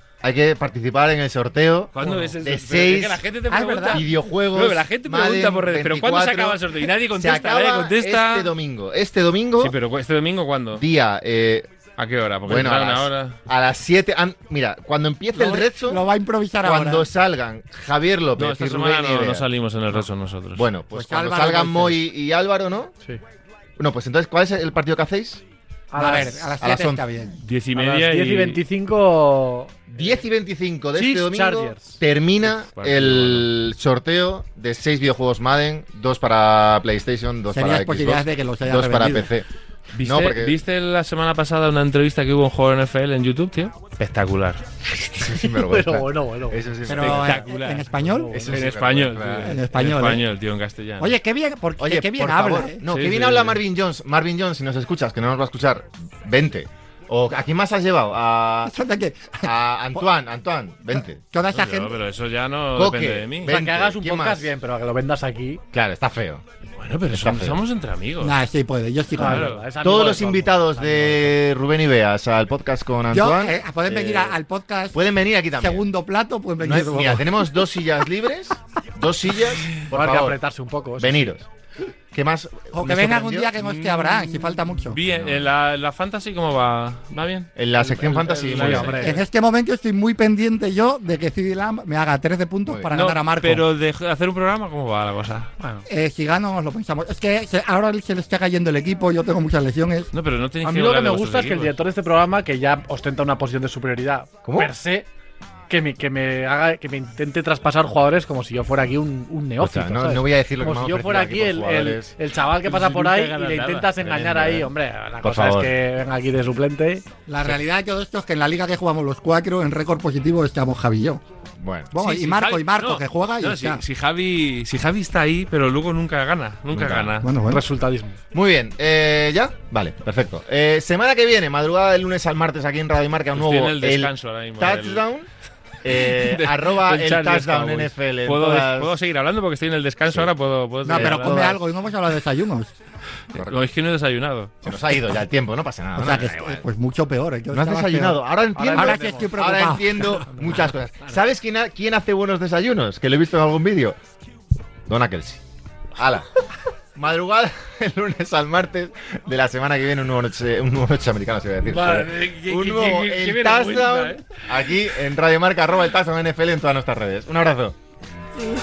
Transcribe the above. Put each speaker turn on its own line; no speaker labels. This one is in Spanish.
hay que participar en el sorteo
¿Cuándo ves el
de
sorteo? Es que la gente te
Ah, es
pregunta.
videojuegos.
No, la gente pregunta
Madden
por redes, pero ¿cuándo se
24?
acaba el sorteo? Y nadie
Se
contesta,
acaba
nadie contesta.
este domingo. Este domingo,
Sí, pero este domingo ¿cuándo?
día... eh,
¿A qué hora? Porque
bueno, a las,
ahora.
a las 7... Mira, cuando empiece el
Lo-
rezo,
Lo va a improvisar
cuando
ahora.
salgan Javier López
No, esta
y
semana
Rubén
no, no salimos en el resto nosotros.
Bueno, pues,
Pues
cuando
Álvaro
salgan. Moy y Álvaro, ¿no?
Sí.
No, pues entonces, ¿cuál es el partido que hacéis?
A,
A
las,
ver, a las
a las
7 está
11.
bien.
10 y
a las
media
10 y 25.
10 y 25 de
Chiefs,
este domingo
Chargers.
termina el sorteo de 6 videojuegos Madden, 2 para PlayStation, 2
Serias
para
posibilidades
Xbox,
de que los haya
2 para. PC.
¿Viste,
No, porque-
¿Viste la semana pasada una entrevista que hubo en Juego NFL en YouTube, tío? Espectacular.
Pero bueno, bueno.
Eso sí es
Pero
Espectacular.
en, en español.
Eso
en español. tío.
En español,
En
¿eh?
español, tío, en castellano.
Oye, qué bien, porque
Oye,
qué bien
por
habla.
favor.
¿eh?
No,
Sí,
qué bien
sí,
habla
sí.
Marvin Jones. Marvin Jones, si nos escuchas, que no nos va a escuchar, vente. ¿O a quién más has llevado? A,
Eso
a Antoine, Antoine, vente.
toda esa gente.
pero eso ya no
Coque,
depende de mí.
O sea, que hagas un
¿quién
podcast
más?
bien, pero que lo vendas aquí.
Claro, está feo.
Bueno, pero
Está
somos,
feo.
somos entre amigos.
Nah, sí puede, yo con
Claro.
Es
Todos los invitados de Rubén y Beas al podcast con
Yo,
Antoine
eh, pueden venir
eh,
al podcast
Pueden venir aquí también.
segundo plato, pueden
No
venir
hay-
luego.
mira, tenemos dos sillas libres. Dos sillas. Por
Habrá que apretarse un poco. eso
veniros. ¿Qué más?
O que un
sorprendió?
día que no esté Abraham, si falta mucho.
Bien, en la, la fantasy, ¿cómo va? ¿Va bien?
En la sección
El-
fantasy.
el-
muy
el-
bien.
hombre.
En este momento estoy muy pendiente yo de que CD Lamb me haga 13 puntos para
No,
ganar a Marco.
pero de hacer un programa, ¿cómo va la cosa?
Bueno.
Eh, si gano, nos lo pensamos. Es que se- ahora se le está cayendo el equipo, yo tengo muchas lesiones.
No, pero no tenéis
A mí
que
lo que
hablar
me gusta es que el director de este programa, que ya ostenta una posición de superioridad
¿Cómo?
per se, que me, que me haga, que me intente traspasar jugadores como si yo fuera aquí un, un neófito.
O sea, no-
¿sabes?
no voy a decir lo que
como si yo fuera aquí el, el, chaval que pasa por ahí y le
nada.
intentas engañar
Tremendo,
ahí.
eh.
Hombre, la
Por
cosa
favor.
es que venga aquí de suplente.
La realidad de todo esto es que en la liga que jugamos los cuatro, en récord positivo, estamos Javi y yo.
Bueno.
Sí,
y
sí,
Marco,
Javi-
y Marco,
no,
que juega y
no,
está.
si, si Javi, si Javi está ahí, pero luego nunca gana. Nunca,
Nunca.
gana.
Bueno, bueno.
Resultadismo.
Muy bien, eh, ¿ya? Vale, perfecto. Eh, semana que viene, madrugada del lunes al martes aquí en Radio y Marca, un
Estoy
nuevo
en el descanso ahora mismo,
touchdown. Eh,
De-
arroba el touchdown
Cowboys.
NFL.
¿Puedo,
todas-
puedo seguir hablando porque estoy en el descanso ahora. Puedo, puedo
No, pero come algo y no hemos hablado de desayunos.
No, es que no he desayunado.
Se nos ha ido ya el tiempo, no pasa nada.
O
no,
sea, que es-
igual.
pues mucho peor. ¿eh? Yo
No has desayunado.
peor.
Ahora entiendo.
Ahora sí estoy preocupado.
ahora entiendo muchas cosas. ¿Sabes quién, ha- quién hace buenos desayunos? Que lo he visto en algún vídeo. Donna Kelsey. Hala. Madrugada el lunes al martes de la semana que viene un nuevo noche, un nuevo noche americano, se iba a decir.
Vale,
joder.
qué-
un nuevo
qué- qué
el
vergüenza,
touchdown
eh.
aquí en Radio Marca arroba el touchdown NFL en todas nuestras redes. Un abrazo.